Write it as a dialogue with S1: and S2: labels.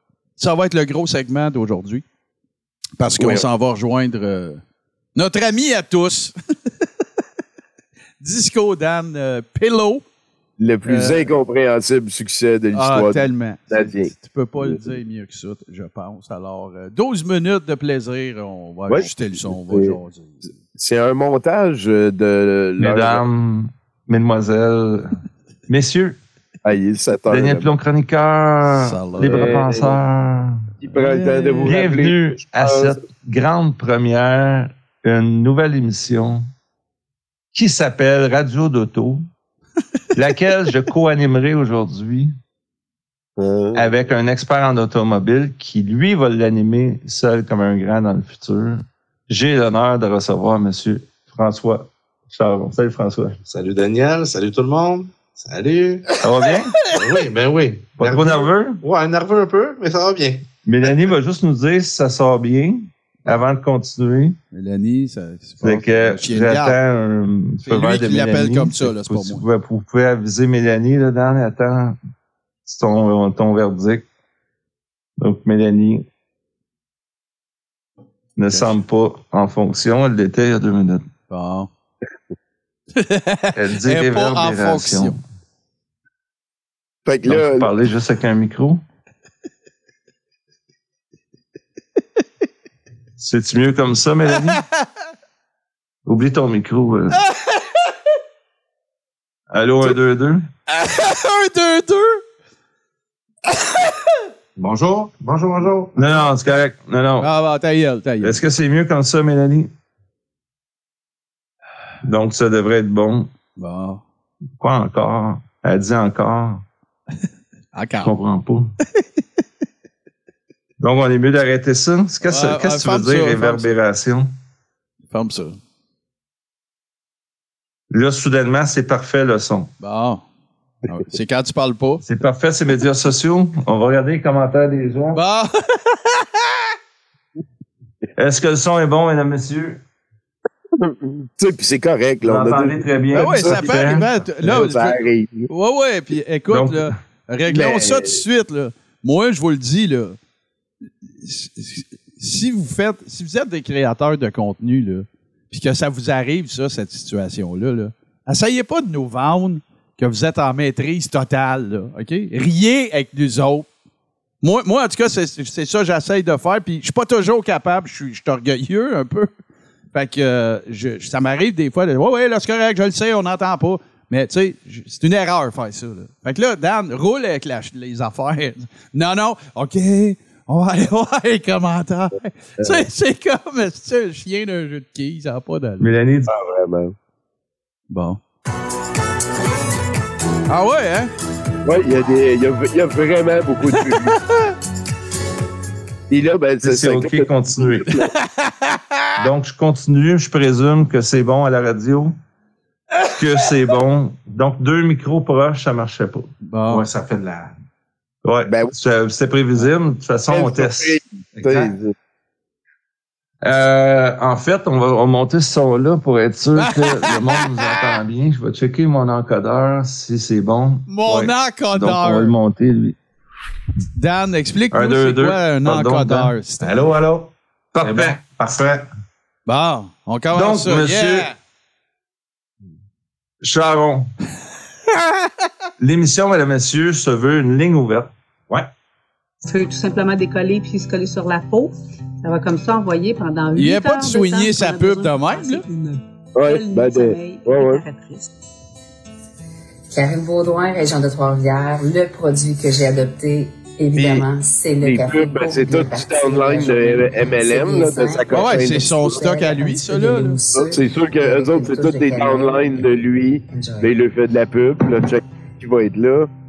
S1: ça va être le gros segment d'aujourd'hui. Parce qu'on s'en va rejoindre notre ami à tous. Disco Dan euh, Pillow.
S2: le plus
S1: Euh,
S2: incompréhensible succès de
S1: Ah,
S2: l'histoire.
S1: tellement.
S2: canadien.
S1: Tu peux pas le dire mieux que ça, je pense. Alors, euh, 12 minutes de plaisir. On va
S2: Ouais.
S1: ajuster le son, on va jaser.
S2: C'est un montage euh, de...
S3: Mesdames, mesdemoiselles, messieurs,
S2: Ah, il est 7 heures.
S3: Daniel Plon, chroniqueur,
S1: Salut.
S3: libre penseur.
S2: Qui prend le temps de vous rappeler.
S3: Bienvenue à cette grande première, une nouvelle émission qui s'appelle Radio d'Auto, laquelle je co-animerai aujourd'hui
S2: Hein?
S3: avec un expert en automobile qui, lui, va l'animer seul comme un grand dans le futur. J'ai l'honneur de recevoir Monsieur François Charon. Salut François.
S4: Salut Daniel, salut tout le monde. Salut.
S3: Ça va bien?
S4: Ben oui, ben oui.
S3: Pas trop nerveux?
S4: Ouais, nerveux un peu, mais ça va bien.
S3: Mélanie va juste nous dire si ça sort bien avant de continuer.
S1: Mélanie, ça, c'est
S3: que
S1: garde.
S3: j'attends un feu de Mélanie.
S1: comme ça, là, c'est pas
S3: vous,
S1: moi.
S3: pouvez- Vous pouvez aviser Mélanie, là, Dan, attends. C'est ton, ton verdict. Donc, Mélanie ne semble pas en fonction. Elle l'était il y a deux minutes.
S1: Bon.
S3: Elle dit
S1: Elle est pas en
S3: réverbération.
S1: fonction.
S2: Fait que
S3: Donc,
S2: là,
S3: vous parlez juste avec un micro? C'est-tu mieux comme ça, Mélanie? Oublie ton micro. euh. Allô, 1, 2, 2?
S1: Un, deux, deux?
S4: Bonjour, bonjour, bonjour.
S3: Non, non, c'est correct. Non, non.
S1: Ah, bah, ta gueule, ta gueule.
S3: Est-ce que c'est mieux comme ça, Mélanie? Donc, ça devrait être bon.
S1: Bon.
S3: Quoi encore? Elle dit encore.
S1: Encore.
S3: Je comprends pas. Donc, on est mieux d'arrêter ça. Qu'est-ce que tu veux dire,
S1: ça,
S3: réverbération?
S1: Ferme ça.
S3: Là, soudainement, c'est parfait le son.
S1: Bon. Ah C'est quand tu parles pas.
S3: C'est parfait, ces médias sociaux. On va regarder les commentaires des gens.
S1: Bon.
S3: Est-ce que le son est bon, mesdames, messieurs?
S2: Tu sais, puis c'est correct. Là,
S3: Vous
S2: on a
S3: entendez très bien.
S1: Ben oui, ça peut arriver. à t- Là,
S2: ça arrive.
S1: Ouais, ouais. Puis écoute,
S3: Donc-
S1: là, réglons
S2: Mais-
S1: ça tout de suite. Là. Moi, je vous le dis, là. Si- vous faites, si vous êtes des créateurs de contenu, là, puis que ça vous arrive, ça, cette situation-là, là, essayez pas de nous vendre que vous êtes en maîtrise totale, là, OK? Riez avec nous autres. Moi, moi en tout cas, c'est ça que j'essaye de faire, puis je suis pas toujours capable, je suis orgueilleux un peu. Fait que euh, je, ça m'arrive des fois de Ouais, ouais, là, c'est correct, je le sais, on n'entend pas. Mais tu sais, c'est une erreur faire ça. Là. Fait que là, Dan, roule avec les affaires. Non, non, OK, on va aller voir les commentaires. Sais, c'est comme c'est un chien d'un jeu de quilles, ça n'a pas d'allure.
S3: Mélanie dit
S2: Ah, vraiment.
S1: Bon. Ah ouais, hein?
S2: Ouais, il y, a des- il y, a, y a vraiment beaucoup de public. Et là, ben,
S3: c'est OK, continuez. Donc, je continue. Je présume que c'est bon à la radio. Que c'est bon. Donc, deux micros proches, ça marchait pas.
S1: Bon.
S4: Ouais, ça fait de la.
S3: Ouais,
S2: Ben oui.
S3: c'est c'est prévisible. De toute façon, on teste. Euh, en fait, on va, on va monter ce son-là pour être sûr que le monde nous entend bien. Je vais checker mon encodeur si c'est bon.
S1: Mon
S3: Ouais. Donc, on
S1: encodeur.
S3: va le monter, lui.
S1: Dan,
S3: Un,
S1: explique-nous
S3: deux,
S1: c'est
S3: deux.
S1: quoi un
S3: Pardon,
S1: encodeur.
S4: Allô, allô?
S3: Parfait.
S4: Bon. Parfait.
S1: Bon, on commence
S3: Donc,
S1: ça.
S3: monsieur-
S1: Yeah!
S3: Charon. L'émission, mesdames et messieurs, se veut une ligne ouverte.
S4: Ouais.
S5: Tu peux tout simplement décoller puis se coller sur la peau. Ça va comme ça envoyer pendant
S1: Il n'y a pas
S5: heures
S1: de soigner sa pub de même, là?
S5: nuit
S2: ben,
S5: de
S2: de-
S5: sommeil
S2: ouais, ouais.
S6: Karine Baudouin, région de Trois-Rivières. Le produit que j'ai adopté, évidemment, c'est le
S2: Les
S6: café.
S2: pubs, ben, c'est tout du
S6: la
S2: de. MLM, là, de
S6: C'est
S2: sa
S6: bien
S1: Ouais, c'est son stock à lui, ça, là.
S2: C'est sûr que eux autres, c'est tous des downlines de lui. Mais il lui fait de la pub. Là, check qui va être là.